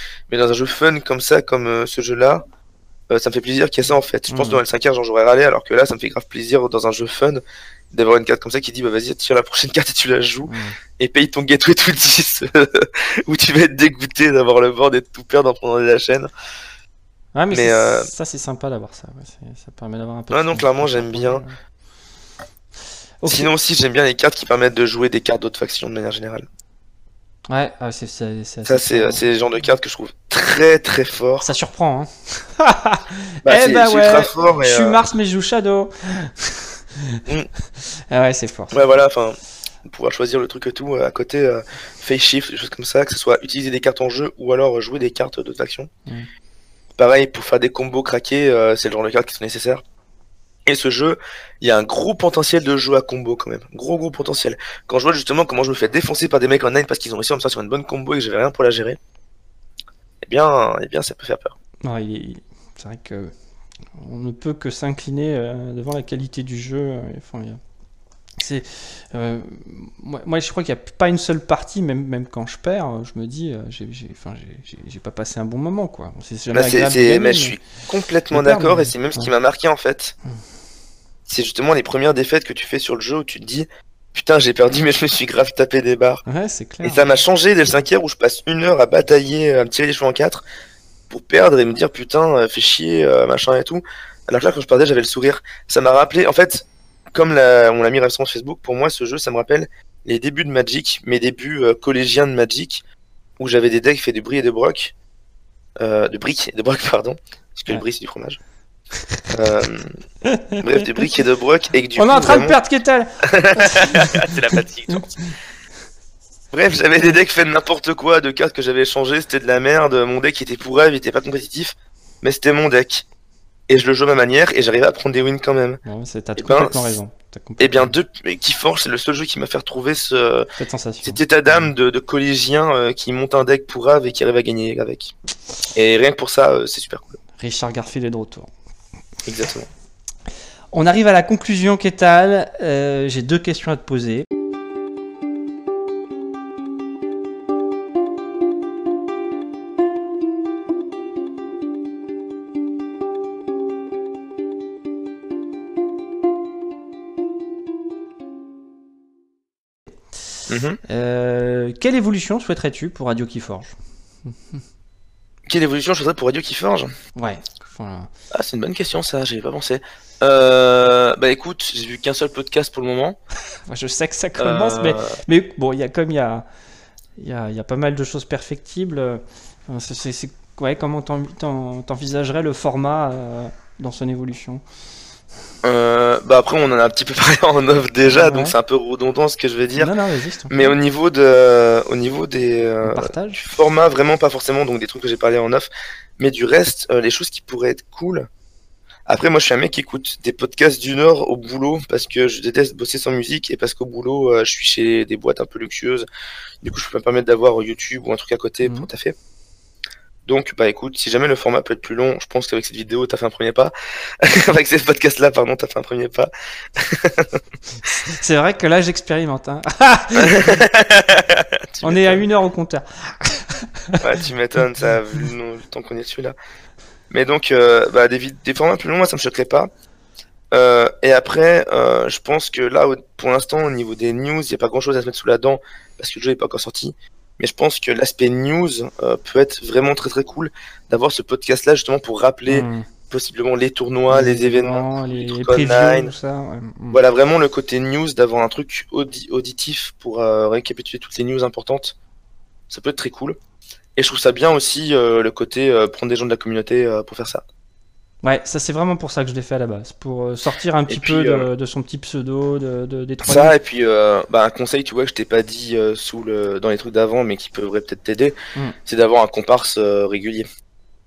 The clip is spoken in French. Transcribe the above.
Mais dans un jeu fun comme ça, comme ce jeu-là, euh, ça me fait plaisir qu'il y ait ça en fait. Je pense que dans le 5 j'en jouerais râlé, alors que là, ça me fait grave plaisir dans un jeu fun d'avoir une carte comme ça qui dit bah vas-y tire la prochaine carte et tu la joues et paye ton gateway tout 10 où tu vas être dégoûté d'avoir le board et de tout perdre en prenant la chaîne. Ouais mais, euh, ça c'est sympa d'avoir ça, ça permet d'avoir un peu. Ouais non clairement j'aime bien. Sinon aussi j'aime bien les cartes qui permettent de jouer des cartes d'autres factions de manière générale. Ouais, ah, c'est Ça, c'est le genre de carte que je trouve très très fort. Ça surprend, hein. bah, eh bah ouais, fort, je suis euh, Mars, mais je joue Shadow. Mm. Ah ouais, c'est fort. Ouais, voilà, enfin, pouvoir choisir le truc et tout. Euh, à côté, euh, face shift, des choses comme ça, que ce soit utiliser des cartes en jeu ou alors jouer des cartes d'autres actions. Mm. Pareil, pour faire des combos craqués, c'est le genre de cartes qui sont nécessaires. Et ce jeu, il y a un gros potentiel de jeu à combo quand même. Gros gros potentiel. Quand je vois justement comment je me fais défoncer par des mecs en 9 parce qu'ils ont réussi à me sortir une bonne combo et que j'avais rien pour la gérer, eh bien, eh bien ça peut faire peur. c'est vrai que on ne peut que s'incliner euh, devant la qualité du jeu. Euh, enfin, c'est euh, moi, je crois qu'il n'y a pas une seule partie même même quand je perds je me dis j'ai enfin j'ai pas passé un bon moment quoi c'est bah, mais, je suis complètement d'accord et c'est même ce qui m'a marqué en fait hum. c'est justement les premières défaites que tu fais sur le jeu où tu te dis putain j'ai perdu mais je me suis grave tapé des barres ouais, c'est clair et ça m'a changé dès le 5 où je passe une heure à batailler à me tirer les cheveux en quatre pour perdre et me dire putain, fais chier, machin et tout. Alors là, quand je perdais, j'avais le sourire. Ça m'a rappelé, en fait, comme la, on l'a mis récemment sur Facebook, pour moi, ce jeu, ça me rappelle les débuts de Magic, mes débuts collégiens de Magic, où j'avais des decks faits de bris et de broc. de briques et de broc, pardon. Parce que le bris, c'est du fromage. Euh, bref, des briques et de broc. Et du On est en train de perdre Ketal C'est la fatigue, Bref, j'avais des decks faits de n'importe quoi, de cartes que j'avais échangées, c'était de la merde. Mon deck était pourrave, il était pas compétitif, mais c'était mon deck. Et je le joue à ma manière et j'arrivais à prendre des wins quand même. t'as eh ben, complètement raison. Et eh bien, deux, Keyforge, c'est le seul jeu qui m'a fait retrouver ce, Cette sensation. cet état d'âme de, de collégien euh, qui monte un deck pourrave et qui arrive à gagner avec. Et rien que pour ça, euh, c'est super cool. Richard Garfield est de retour. Exactement. On arrive à la conclusion, Kétal. Euh, J'ai deux questions à te poser. Mhm. Euh, quelle évolution souhaiterais-tu pour Radio Keyforge Quelle évolution je souhaiterais pour Radio Keyforge Ouais. Ah, c'est une bonne question, ça, j'avais pas pensé. Euh, bah écoute, j'ai vu qu'un seul podcast pour le moment. je sais que ça commence, mais, euh. mais bon, il y a comme il y a, y, a, y a pas mal de choses perfectibles. C'est, ouais, comment t'envisagerais le format euh, dans son évolution? Euh, bah après on en a un petit peu parlé en off déjà, donc c'est un peu redondant ce que je vais dire. Non, non, mais au niveau de, au niveau des euh, formats, vraiment pas forcément, donc des trucs que j'ai parlé en off, mais du reste, euh, les choses qui pourraient être cool. Après, moi, je suis un mec qui écoute des podcasts du Nord au boulot parce que je déteste bosser sans musique et parce qu'au boulot, euh, je suis chez des boîtes un peu luxueuses. Du coup, je peux me permettre d'avoir YouTube ou un truc à côté pour mhm. taffer. Donc, bah écoute, si jamais le format peut être plus long, je pense qu'avec cette vidéo, t'as fait un premier pas. avec ce podcast-là, pardon, t'as fait un premier pas. c'est vrai que là, j'expérimente. Hein. On est à une heure au compteur. ouais, tu m'étonnes, ça, vu le, temps qu'on est dessus là. Mais donc, euh, bah, des, des, formats plus longs, moi, ça me choquerait pas. Euh, et après, euh, je pense que là, pour l'instant, au niveau des news, il n'y a pas grand chose à se mettre sous la dent parce que le jeu n'est pas encore sorti mais je pense que l'aspect news euh, peut être vraiment très très cool d'avoir ce podcast là justement pour rappeler hmm. possiblement les tournois, les, événements, les, les previews, ça, hmm. Voilà vraiment le côté news d'avoir un truc auditif pour euh, récapituler toutes les news importantes. Ça peut être très cool. Et je trouve ça bien aussi euh, le côté prendre des gens de la communauté pour faire ça. Ouais, ça c'est vraiment pour ça que je l'ai fait à la base, pour euh, sortir un petit peu euh, de, son petit pseudo, de, de des trois. Ça et puis euh, bah, un conseil, tu vois, que je t'ai pas dit sous le dans les trucs d'avant, mais qui pourrait peut-être t'aider, hmm. c'est d'avoir un comparse régulier.